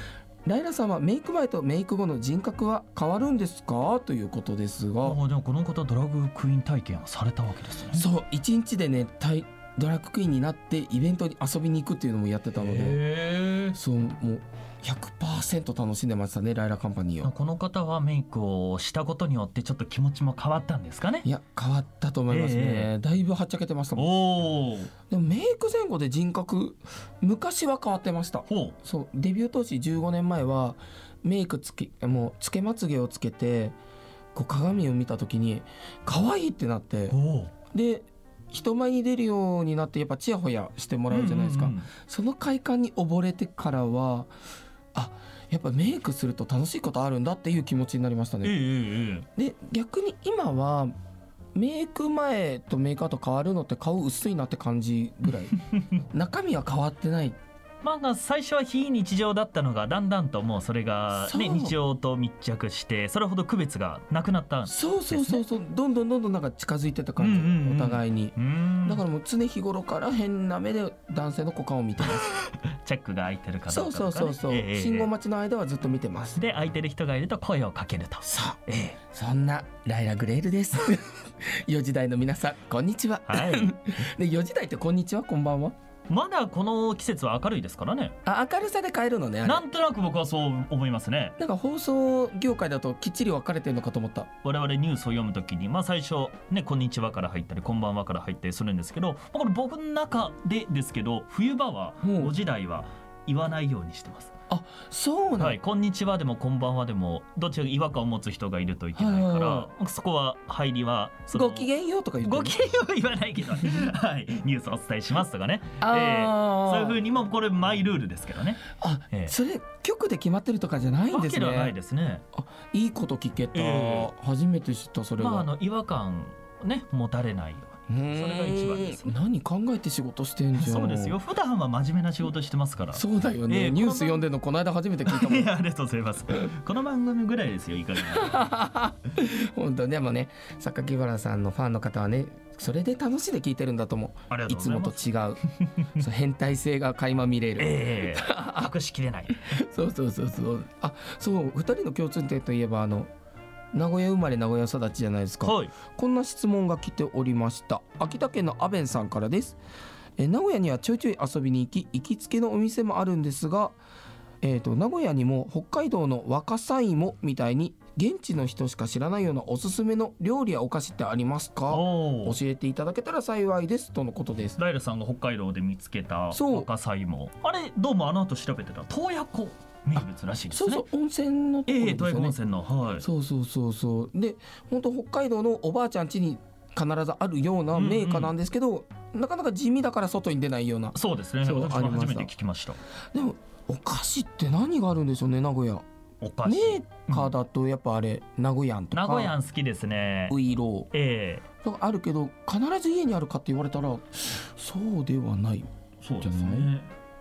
ライラさんはメイク前とメイク後の人格は変わるんですかということですがもうでもこの方ドラッグクイーン体験をされたわけですねそう一日でねたいドラッグクイーンになってイベントに遊びに行くっていうのもやってたのでへそうもう100%楽しんでましたねライラカンパニーーをこの方はメイクをしたことによってちょっと気持ちも変わったんですかねいや変わったと思いますね、えだいぶはっちゃけてましたもんおおでもメイク前後で人格昔は変わってましたほそうデビュー当時15年前はメイクつけもうつけまつげをつけてこう鏡を見た時に可愛いってなってうおーで人前に出るようになってやっぱチヤホヤしてもらうじゃないですか、うんうんうんその快感に溺れてからはあやっぱメイクすると楽しいことあるんだっていう気持ちになりましたええね。えええで逆に今はメイク前とメイク後変わるのって顔薄いなって感じぐ らい中身は変わってないえまあまあ最初は非日常だったのがだんだんともうそれが、ね、そう日常と密着してそれほど区別がなくなったそうそうそうそうどんどんどんどんなんか近づいてった感じ、うんうんうんお互いにうーんだからもう常日頃から変な目で男性の股間を見てます チェックが空いてるかどそううかそうとそうかねそう、ええええ信号待ちの間はずっと見てますで空いてる人がいると声をかけるとさあええそんなライラグレール です。4時台の皆さん、こんにちは。 はい、で、4時台ってこんにちは、こんばんは。まだこの季節は明るいですからねあ、明るさで変えるのね。あれなんとなく僕はそう思いますねなんか放送業界だときっちり分かれてるのかと思った。我々ニュースを読むときに、まあ、最初、ね「こんにちは」から入ったり「こんばんは」から入ったりするんですけど、まあ、これ僕の中でですけど冬場はうんお時代は言わないようにしてます、そうなの、はい「こんにちは」でも「こんばんは」でもどっちが違和感を持つ人がいるといけないから、はそこは入りはそのごきげんようとか言ってごきげんようは言わない けど、はい、ニュースをお伝えしますとかねあーそういうふうにもうこれマイルールですけどねあ、ええそれ局で決まってるとかじゃないんわですけでね。はないですね。いいこと聞けた、ええ初めて知ったそれまは。ああの違和感をね持たれないようーんそれが一番ですね何考えて仕事してんうに。じゃん。そうですよ。。普段は真面目な仕事してますから。そうだよね、ええニュースこの読んでんのこの間初めて聞いたもんい。 やありがとうございます。この番組ぐらいですよいかにも。本当でもね榊原さんのファンの方はねそれで楽しんで聞いてるんだと思ありうがというごつざいもとます。違 うそう変態性が垣間見れるええ隠しきれない。そうそうそうそうあそう二人の共通点といえばあの名古屋生まれ名古屋育ちじゃないですかはい。 こんな質問が来ておりました秋田県のアベンさんからですえ名古屋にはちょいちょい遊びに行き行きつけのお店もあるんですがえー、と名古屋にも北海道の若さ芋みたいに現地の人しか知らないようなおすすめの料理やお菓子ってありますかおお教。えていただけたら幸いですとのことですダイルさんが北海道で見つけたそう若さ芋。あれどうもあの後調べてた洞爺湖名物らしいですそうね。そう温泉のところえでえ洞すよ爺湖ね温、泉のはい。そうそうそうそうで本当北海道のおばあちゃん家に必ずあるような名家なんですけど、なかなか地味だから外に出ないようなそうですね。私そうもありまし初ためて聞きました。でもお菓子って何があるんでしょうね名古屋お菓子。メーカーだとやっぱあれ名古屋んとか名古屋好きですね。ウイローええとかあるけど必ず家にあるかって言われたらそうではないそうですね。